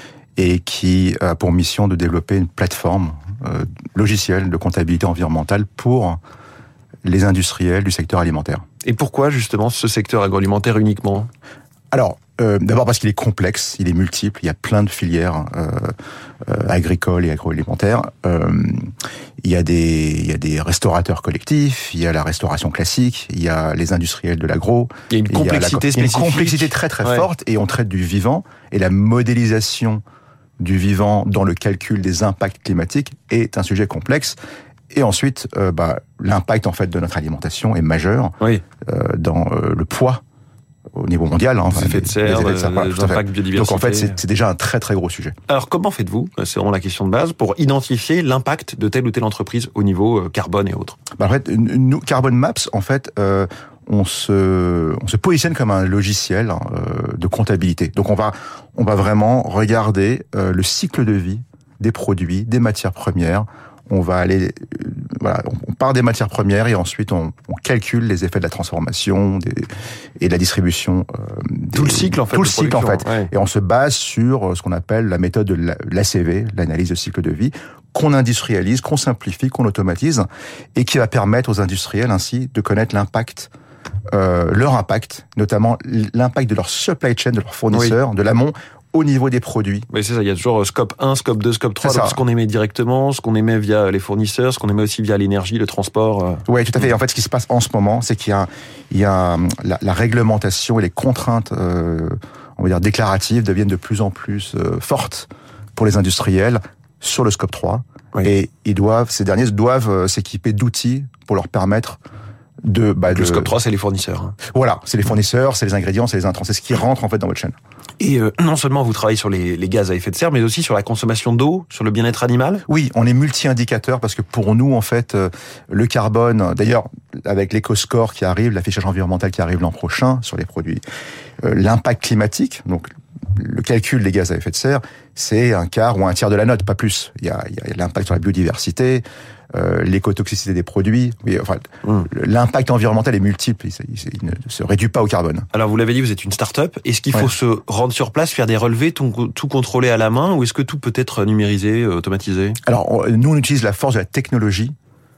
et qui a pour mission de développer une plateforme logicielle de comptabilité environnementale pour les industriels du secteur alimentaire. Et pourquoi justement ce secteur agroalimentaire uniquement? Alors, euh, d'abord parce qu'il est complexe, il est multiple, il y a plein de filières euh, euh, agricoles et agroalimentaires. il, y a des, il y a des restaurateurs collectifs, il y a la restauration classique, il y a les industriels de l'agro. Il y a une complexité il y a une complexité très très forte et on traite du vivant et la modélisation du vivant dans le calcul des impacts climatiques est un sujet complexe. Et ensuite, euh, bah, l'impact en fait de notre alimentation est majeur oui. euh, dans euh, le poids au niveau mondial. Hein, effets de serre, les, impacts biodiversité. Donc en fait, c'est déjà un très très gros sujet. Alors comment faites-vous, c'est vraiment la question de base, pour identifier l'impact de telle ou telle entreprise au niveau carbone et autres? Bah, En fait, nous, Carbon Maps, en fait, euh, on se, on se positionne comme un logiciel hein, de comptabilité. Donc on va, on va vraiment regarder le cycle de vie des produits, des matières premières on va aller, euh, voilà, on part des matières premières et ensuite on, calcule les effets de la transformation et de la distribution. Euh, tout le cycle en fait. Tout le cycle en fait. Et on se base sur euh, ce qu'on appelle la méthode de l'ACV, l'analyse de cycle de vie, qu'on industrialise, qu'on simplifie, qu'on automatise et qui va permettre aux industriels ainsi de connaître l'impact leur impact, notamment l'impact de leur supply chain, de leurs fournisseurs, de l'amont au niveau des produits. Mais c'est ça, il y a toujours euh, scope 1, scope 2, scope 3, ce qu'on émet directement, ce qu'on émet via les fournisseurs, ce qu'on émet aussi via l'énergie, le transport. Euh. Oui, tout à fait. En fait, ce qui se passe en ce moment, c'est qu'il y a, il y a la, la, réglementation et les contraintes, euh, on va dire, déclaratives deviennent de plus en plus euh, fortes pour les industriels sur le scope 3. Et ils doivent, ces derniers doivent s'équiper d'outils pour leur permettre de, bah, Le scope 3, c'est les fournisseurs. Hein. Voilà, c'est les fournisseurs, c'est les ingrédients, c'est les intrants, c'est ce qui rentre en fait dans votre chaîne. Et euh, non seulement vous travaillez sur les, les, gaz à effet de serre, mais aussi sur la consommation d'eau, sur le bien-être animal. Oui, on est multi-indicateur parce que pour nous, en fait, euh, le carbone, d'ailleurs, avec l'éco-score qui arrive, l'affichage environnemental qui arrive l'an prochain sur les produits, euh, l'impact climatique, donc le calcul des gaz à effet de serre, c'est un quart ou un tiers de la note, pas plus. Il y a, il y a l'impact sur la biodiversité, euh, l'écotoxicité des produits. enfin, hum. l'impact environnemental est multiple. Il, ne se réduit pas au carbone. Alors, vous l'avez dit, vous êtes une start-up. Est-ce qu'il faut se rendre sur place, faire des relevés, tout, tout contrôler à la main, ou est-ce que tout peut être numérisé, automatisé? Alors, nous, on utilise la force de la technologie